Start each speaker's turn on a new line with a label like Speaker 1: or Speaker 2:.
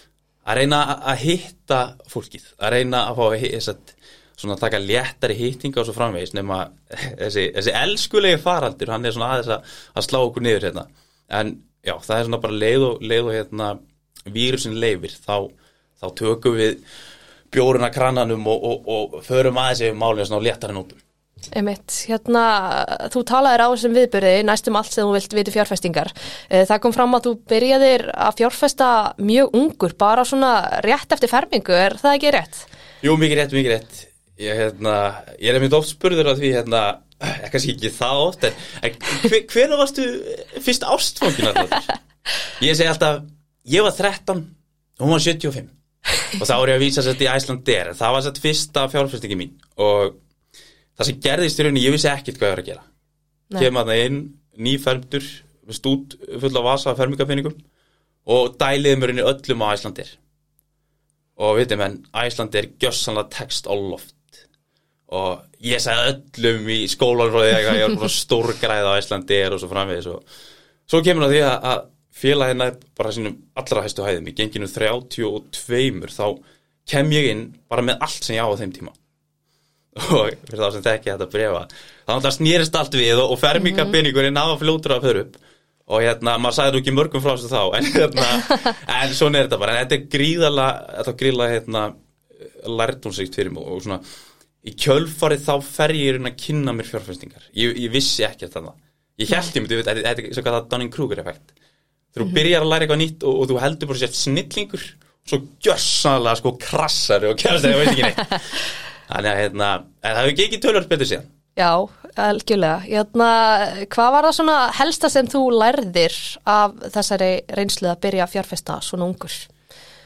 Speaker 1: að reyna að hitta fólkið, að reyna að fá að svona taka léttari hittinga og svo framvegis nema þessi, þessi elskulegi faraldur, hann er svona aðeins að, að slá okkur niður hérna, en já, það er svona bara leið og, leið og hérna vírusin leifir, þá, þá tökum við bjóruna krananum og, og, og förum aðeins yfir málinu svona léttari nótum.
Speaker 2: Einmitt, hérna, þú talaðir á þessum viðbyrði næstum allt sem þú vilt viti fjárfestingar. Eh, það kom fram að þú byrjaðir að fjárfesta mjög ungur, bara svona rétt eftir fermingu, er það ekki rétt?
Speaker 1: Jú, mikið rétt, mikið rétt. Ég, hérna, ég er einmitt oft spurður á því, hérna, kannski ekki það oft, en, en hver, hvernig varstu fyrst ástfóngin alltaf? Ég segi alltaf, ég var 13 og hún var 75 og þá er ég að vísa sér til Æslandir, það var sér fyrsta fjárfestingi mín. Og það sem gerðist í rauninni, ég vissi ekkert hvað ég var að gera. Kemur að það inn, nýfermdur stút full af vasa fermingafinningum og dæliði mér inn í öllum á Æslandir og veitum en Æslandir gjössanlega text á loft og ég segði öllum í skólanróði að ég var bara stórgræð á Æslandir og svo framvegis og svo kemur það því að félagina er bara sínum allra hæstu hæðum. Í genginu 32 þá kem ég inn bara með allt sem ég á á þeim tíma. Og fyrir þá sem þekki þetta brefa þá náttúrulega snýrist allt við og, og fermingabiningurinn á fljótur að fyrir upp. Og hérna, maður sagði nú ekki mörgum frá þessu þá en hérna, en svona er þetta bara. En þetta er gríðala, þetta er gríðala hérna, lærtumsvíkt fyrir mig og svona, í kjölfarið þá fer ég að kynna mér fjárfæstingar ég, ég vissi ekki þetta ég held ég myndi, þetta er svona það Dunning-Kruger effekt þú mm. byrjar að læra eitthvað nýtt og, og þú heldur bara sér snillingur og svo gjörsanlega sko krassar og kjærst það, ég veit ekki neitt Þannig að hérna, það hefur ekki tölvöld betur síðan.
Speaker 2: Já, algjörlega. Hérna, hvað var það svona helsta sem þú lærðir af þessari reynslu að byrja að fjárfesta svona ungur?